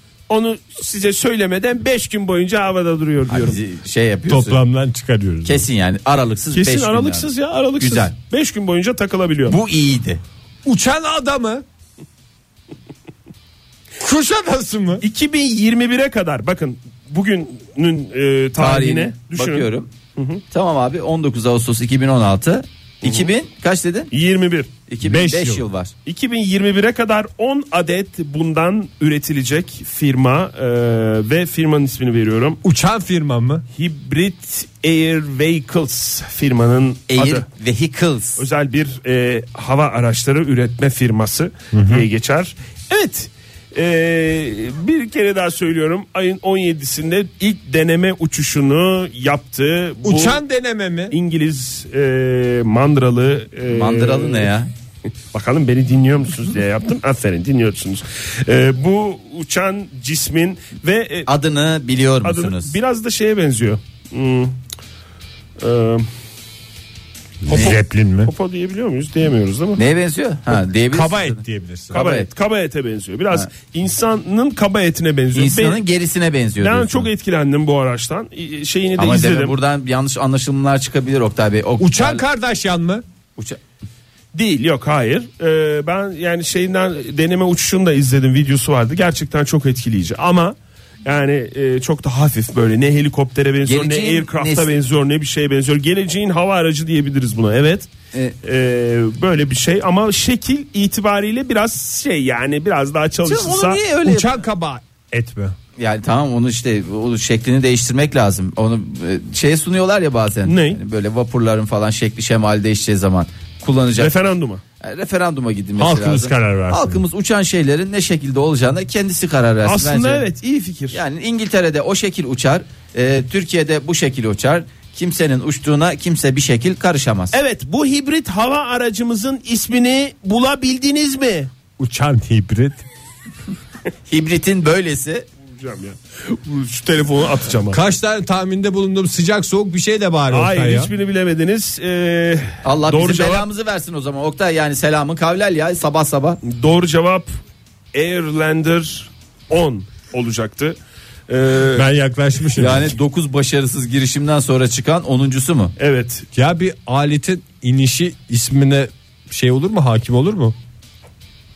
onu size söylemeden 5 gün boyunca havada duruyor Ha, diyorum. bizi şey yapıyorsun. Toplamdan çıkarıyoruz. Kesin yani aralıksız beş Kesin gün aralıksız yani. ya aralıksız. Güzel. 5 gün boyunca takılabiliyor. Bu iyiydi. Uçan adamı. Kuşadası mı? 2021'e kadar bakın bugünün e, tarihine Tarihine düşünün. bakıyorum. Tamam abi 19 Ağustos 2016. 2000 kaç dedin? 21. 2005 yıl. Beş yıl. yıl var. 2021'e kadar 10 adet bundan üretilecek firma e, ve firmanın ismini veriyorum. Uçan firma mı? Hybrid Air Vehicles firmanın Air adı. Vehicles. Özel bir e, hava araçları üretme firması diye geçer. Evet. e, bir kere daha söylüyorum. Ayın 17'sinde ilk deneme uçuşunu yaptı. Bu Uçan deneme mi? İngiliz e, mandralı e, Mandıralı ne ya? Bakalım beni dinliyor musunuz diye yaptım. Aferin dinliyorsunuz. Ee, bu uçan cismin ve e, Adını biliyor adını- musunuz? biraz da şeye benziyor. Hmm. Ee, Zeplin mi? popo diyebiliyor muyuz? Diyemiyoruz ama. Neye benziyor? Ha, diyebilirsin. Kaba et diyebilirsin. Kaba Kaba et. et. Kaba ete benziyor. Biraz insanın kaba etine benziyor. İnsanın Ben- gerisine benziyor. ben diyorsun. çok etkilendim bu araçtan. İ- Şeyini de Ama izledim. demek buradan yanlış anlaşılmalar çıkabilir Oktay Bey. Oktay- Uçan kardeş yan mı? Uça- Değil yok hayır. Ee, ben yani şeyinden deneme uçuşunu da izledim videosu vardı. Gerçekten çok etkileyici ama yani e, çok da hafif böyle ne helikoptere benziyor ne Geleceğin aircraft'a nesli. benziyor ne bir şeye benziyor. Geleceğin hava aracı diyebiliriz buna evet. Evet. Ee, böyle bir şey ama şekil itibariyle biraz şey yani biraz daha çalışılsa. Uçan kaba et mi? Yani tamam onu işte o şeklini değiştirmek lazım. Onu e, şeye sunuyorlar ya bazen. Ney? Yani böyle vapurların falan şekli şemali değişeceği zaman kullanacak. Referanduma. Yani referanduma gidilmesi Halkımız lazım. karar versin. Halkımız uçan şeylerin ne şekilde olacağına kendisi karar versin. Aslında Bence- evet iyi fikir. Yani İngiltere'de o şekil uçar. e, Türkiye'de bu şekil uçar. Kimsenin uçtuğuna kimse bir şekil karışamaz. Evet bu hibrit hava aracımızın ismini bulabildiniz mi? Uçan hibrit. Hibritin böylesi yapacağım ya. Bu- Şu telefonu atacağım. ha. Kaç tane tahminde bulundum sıcak soğuk bir şey de bari Oktay Hayır ya. hiçbirini bilemediniz. Ee, Allah doğru bizim cevap, belamızı versin o zaman. Oktay yani selamın kavlel ya sabah sabah. Doğru cevap Airlander 10 olacaktı. Ee, Ben yaklaşmışım. Yani 9 başarısız girişimden sonra çıkan 10.sü mu? Evet. Ya bir aletin inişi ismine şey olur mu hakim olur mu?